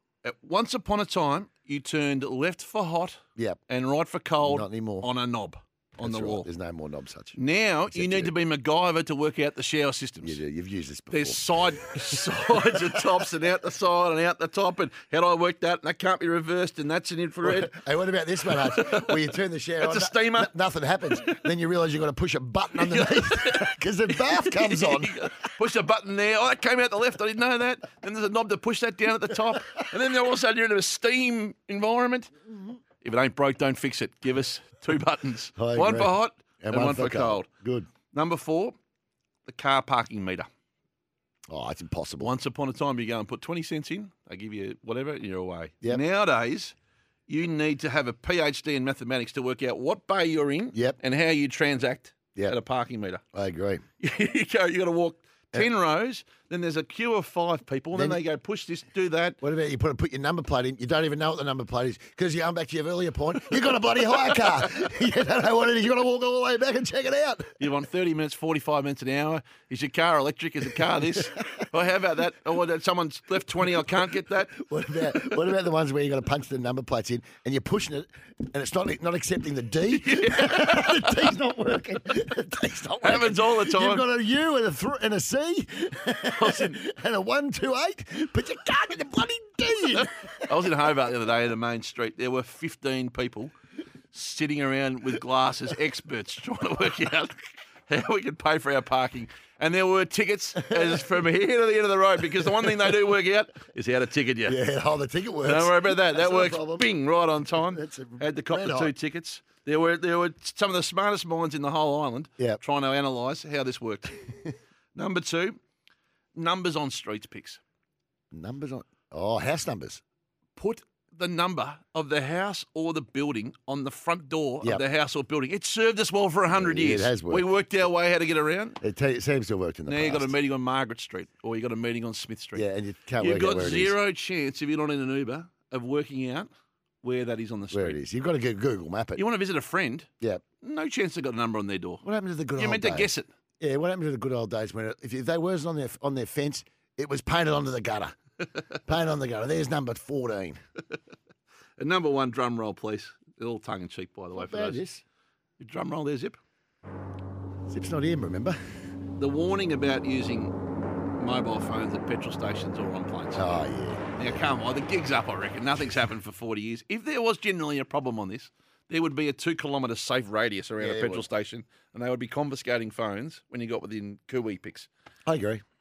At once upon a time, you turned left for hot Yep. and right for cold Not anymore. on a knob on That's the right. wall. There's no more knobs, Hutch. Now you you need to do. be MacGyver to work out the shower systems. You do. You've used this before. There's side sides and tops and out the side and out the top and how do I work that? And that can't be reversed and that's an infrared. Hey, what about this one, Hutch? Where you turn the shower That's on, a steamer. no- nothing happens. Then you realise you've got to push a button underneath because the bath comes on. push the button there. Oh, that came out the left. I didn't know that. Then there's a knob to push that down at the top. And then all of a sudden you're in a steam environment. If it ain't broke, don't fix it. Give us two buttons. I One for agree. hot and, one, for cold. Good. Number four, the car parking meter. Oh, it's impossible. Once upon a time, you go and put 20 cents in, they give you whatever, and you're away. Yep. Nowadays, you need to have a PhD in mathematics to work out what bay you're in Yep. and how you transact Yep. at a parking meter. I agree. you go, you got to walk 10 rows, Then there's a queue of five people, and then, Then- they go push this, do that. What about you put put your number plate in? You don't even know what the number plate is because you come back to your earlier point. You got a bloody hire car. you don't know what it is. You got to walk all the way back and check it out. You want 30 minutes, 45 minutes an hour. Is your car electric? Is the car this? oh, how about that? Oh, that someone's left 20. I can't get that. What about what about the ones where you got to punch the number plates in and you're pushing it and it's not not accepting the D? the D's not working. The D's not working. Happens all the time. You've got a U and a thr and a C and a one two eight, but you can't get the bloody D in. I was in Hobart the other day in the main street. There were 15 people sitting around with glasses, experts trying to work out how we could pay for our parking. And there were tickets as from here to the end of the road because the one thing they do work out is how to ticket you. Yeah, oh, the ticket works. Don't worry about that. That's that not a works problem. bing right on time. That's a Had to cop red the hot. two tickets. There were there were some of the smartest minds in the whole island Yep. trying to analyse how this worked. Number two, numbers on streets picks. Numbers on oh house numbers. Put the number of the house or the building on the front door Yep. of the house or building. It served us well for hundred Yeah, it years. has We worked. worked our way how to get around. It, ta- it seems to have worked in the Now past. you got a meeting on Margaret Street or you got a meeting on Smith Street. Yeah, and you can't You've work out got where it is. zero chance if you're not in an Uber of working out where that is on the street. Where it is. You've got to go Google map it. You want to visit a friend? yeah. No chance they got a number on their door. What happened to the good You're old meant days? to guess it. Yeah, what happened to the good old days when it, if they wasn't on their on their fence, it was painted onto the gutter. painted on the gutter. There's number fourteen. A number one drum roll, please. A little tongue in cheek, by the way, for Bad, those. this. Your Drum roll there, Zip. Zip's not in, remember? The warning about using mobile phones at petrol stations or on planes. Oh yeah. Now, come on, the gig's up, I reckon. Nothing's happened for 40 years. If there was generally a problem on this, there would be a two kilometre safe radius around Yeah, a there petrol would. station, and they would be confiscating phones when you got within Kiwi picks. I agree.